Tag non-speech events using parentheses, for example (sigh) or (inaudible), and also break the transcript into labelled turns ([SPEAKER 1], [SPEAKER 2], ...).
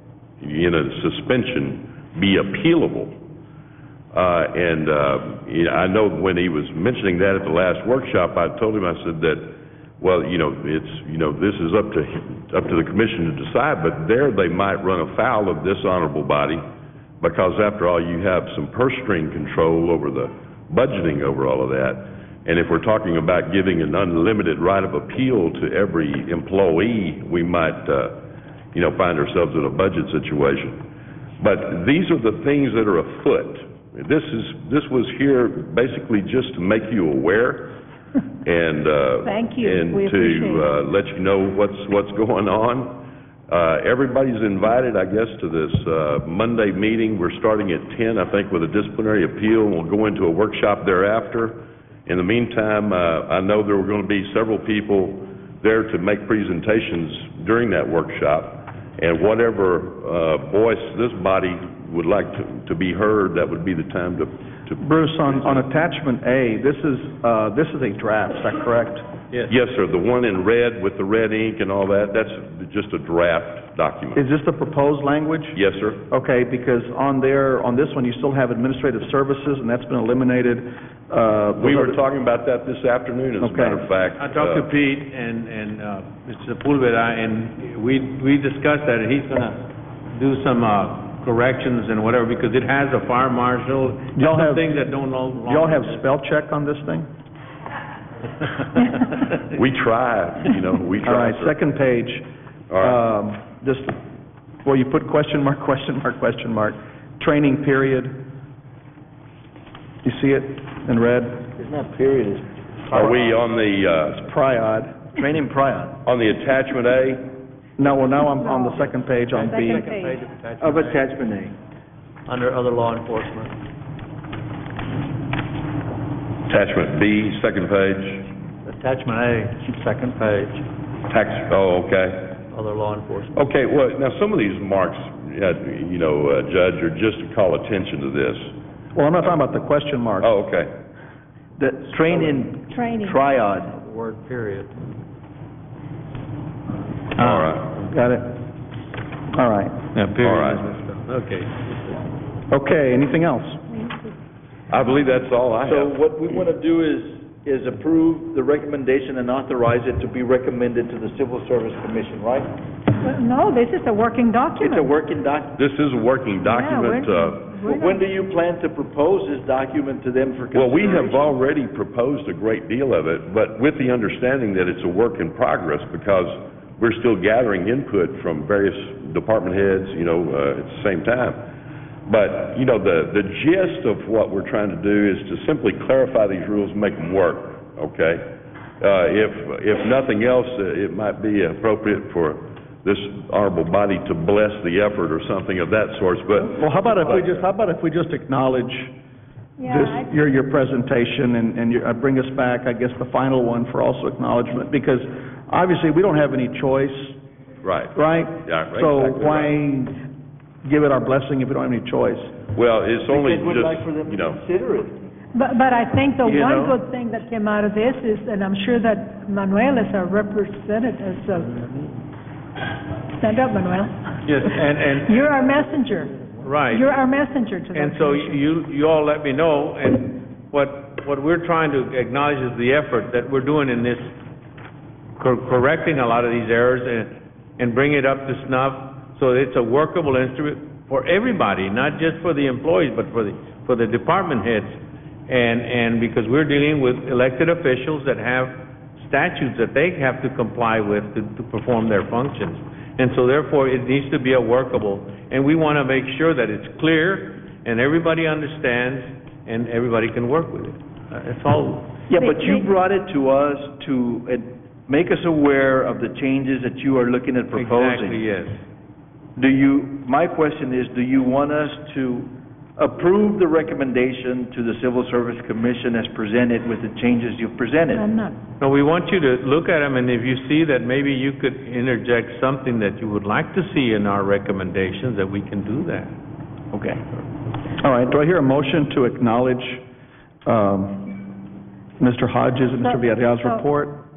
[SPEAKER 1] in a suspension be appealable. Uh, And uh, you know, I know when he was mentioning that at the last workshop, I told him, I said that, well, you know, it's, you know, this is up to, up to the commission to decide, but there they might run afoul of this honorable body, because after all, you have some purse string control over the budgeting over all of that. And if we're talking about giving an unlimited right of appeal to every employee, we might, uh, you know, find ourselves in a budget situation. But these are the things that are afoot. This is, this was here basically just to make you
[SPEAKER 2] (laughs)
[SPEAKER 1] aware and, uh...
[SPEAKER 2] Thank you.
[SPEAKER 1] and
[SPEAKER 2] We
[SPEAKER 1] to,
[SPEAKER 2] appreciate it.
[SPEAKER 1] uh, let you know what's, what's going on. Uh, everybody's invited, I guess, to this, uh, Monday meeting. We're starting at ten, I think, with a disciplinary appeal. We'll go into a workshop thereafter. In the meantime, uh, I know there were gonna be several people there to make presentations during that workshop. And whatever, uh, voice this body would like to, to be heard, that would be the time to, to...
[SPEAKER 3] Bruce, on, on attachment A, this is, uh, this is a draft, is that correct?
[SPEAKER 1] Yes, sir, the one in red with the red ink and all that, that's just a draft document.
[SPEAKER 3] Is this the proposed language?
[SPEAKER 1] Yes, sir?
[SPEAKER 3] Okay, because on there, on this one, you still have administrative services, and that's been eliminated. Uh,
[SPEAKER 1] We were
[SPEAKER 3] those
[SPEAKER 1] talking about that this afternoon, as a matter of fact.
[SPEAKER 4] I talked to
[SPEAKER 1] Uh,
[SPEAKER 4] Pete and, and, uh, Mr. Pulvera, and we, we discussed that, he's gonna do some, uh, corrections and whatever, because it has a fire marshal,
[SPEAKER 3] Y'all have-
[SPEAKER 4] some things that don't all...
[SPEAKER 3] other- Y'all have spell check on this thing?
[SPEAKER 1] Uh, We try, you know, we
[SPEAKER 3] (laughs) All
[SPEAKER 1] try,
[SPEAKER 3] right,
[SPEAKER 1] sir.
[SPEAKER 3] second page.
[SPEAKER 1] All right.
[SPEAKER 3] Um, Just, well, you put question mark, (laughs) question mark, question mark, training period. You see it in red?
[SPEAKER 5] It's not period, it's
[SPEAKER 1] Are we on the,
[SPEAKER 3] Priod.
[SPEAKER 5] training prior.
[SPEAKER 1] uh, on the attachment A?
[SPEAKER 3] No, well, now I'm on the second page on B.
[SPEAKER 2] Second page.
[SPEAKER 5] Of attachment A. Under other law enforcement.
[SPEAKER 1] Attachment B, second page,
[SPEAKER 5] Attachment A, second page,
[SPEAKER 1] tax, oh, okay.
[SPEAKER 5] other law enforcement.
[SPEAKER 1] Okay, well, now, some of these marks, uh, you know, uh, Judge, are just to call attention to this.
[SPEAKER 3] Well, I'm not talking about the question mark.
[SPEAKER 1] Oh, okay.
[SPEAKER 5] The training
[SPEAKER 2] Training.
[SPEAKER 5] triad. Word period.
[SPEAKER 1] All right.
[SPEAKER 3] Got it? All right.
[SPEAKER 1] All right.
[SPEAKER 4] Okay.
[SPEAKER 3] Okay, anything else?
[SPEAKER 1] I believe that's all I
[SPEAKER 6] So
[SPEAKER 1] have.
[SPEAKER 6] what we want to do is, is approve the recommendation and authorize it to be recommended to the Civil Service Commission, right?
[SPEAKER 2] Well, No, this is a working
[SPEAKER 6] It's a
[SPEAKER 2] document.
[SPEAKER 6] working doc,
[SPEAKER 1] This is a working document.
[SPEAKER 2] we're-
[SPEAKER 1] uh,
[SPEAKER 2] We're
[SPEAKER 6] but when
[SPEAKER 2] not-
[SPEAKER 6] do you plan to propose this document to them for
[SPEAKER 1] Well, we
[SPEAKER 6] consideration?
[SPEAKER 1] have already proposed a great deal of it, but with the understanding that it's a work in progress because we're still gathering input from various department heads, you know, uh, at the same time. But, you know, the, the gist of what we're trying to do is to simply clarify these rules, make them work, okay? Uh, If, if nothing else, uh, it might be appropriate for this honorable body to bless the effort or something of that sort, but
[SPEAKER 3] Well, how about if we just, how about if we just acknowledge
[SPEAKER 2] Yeah,
[SPEAKER 3] this,
[SPEAKER 2] I-
[SPEAKER 3] your, your presentation and, and your- uh, bring us back, I guess, the final one for also acknowledgement? Because obviously, we don't have any choice,
[SPEAKER 1] Right.
[SPEAKER 3] right?
[SPEAKER 1] Yeah, right,
[SPEAKER 3] So
[SPEAKER 1] exactly
[SPEAKER 3] why give it our blessing if we don't have any choice?
[SPEAKER 1] Well, it's only
[SPEAKER 5] Because we'd like for them
[SPEAKER 1] just, you
[SPEAKER 5] to
[SPEAKER 1] know,
[SPEAKER 5] consider it.
[SPEAKER 2] But, but I think the
[SPEAKER 5] You
[SPEAKER 2] one
[SPEAKER 5] know?
[SPEAKER 2] good thing that came out of this is, and I'm sure that Manuel is our representative, so stand up, Manuel.
[SPEAKER 4] Yes, and, and,
[SPEAKER 2] You're our messenger.
[SPEAKER 4] right.
[SPEAKER 2] You're our messenger to
[SPEAKER 4] And
[SPEAKER 2] them.
[SPEAKER 4] so you, you all let me know, and what, what we're trying to acknowledge is the effort that we're doing in this, cor- correcting a lot of these errors and, and bring it up to snuff, so it's a workable instrument for everybody, not just for the employees, but for the, for the department heads. And, and because we're dealing with elected officials that have statutes that they have to comply with to, to perform their functions. And so therefore, it needs to be a workable, and we want to make sure that it's clear and everybody understands and everybody can work with it. Uh, That's all.
[SPEAKER 6] Yeah, but
[SPEAKER 2] They-
[SPEAKER 6] you
[SPEAKER 2] they-
[SPEAKER 6] brought it to us to uh, make us aware of the changes that you are looking at
[SPEAKER 4] Exactly,
[SPEAKER 6] proposing.
[SPEAKER 4] yes.
[SPEAKER 6] Do you, my question is, do you want us to approve the recommendation to the Civil Service Commission as presented with the changes you've presented?
[SPEAKER 2] I'm not.
[SPEAKER 4] No, we want you to look at them, and if you see that maybe you could interject something that you would like to see in our recommendations, that we can do that.
[SPEAKER 6] Okay.
[SPEAKER 3] All right, do I hear a motion to acknowledge, um, Mr. Hodges and Mr.
[SPEAKER 2] So-
[SPEAKER 3] Villarreal's
[SPEAKER 2] so-
[SPEAKER 3] report?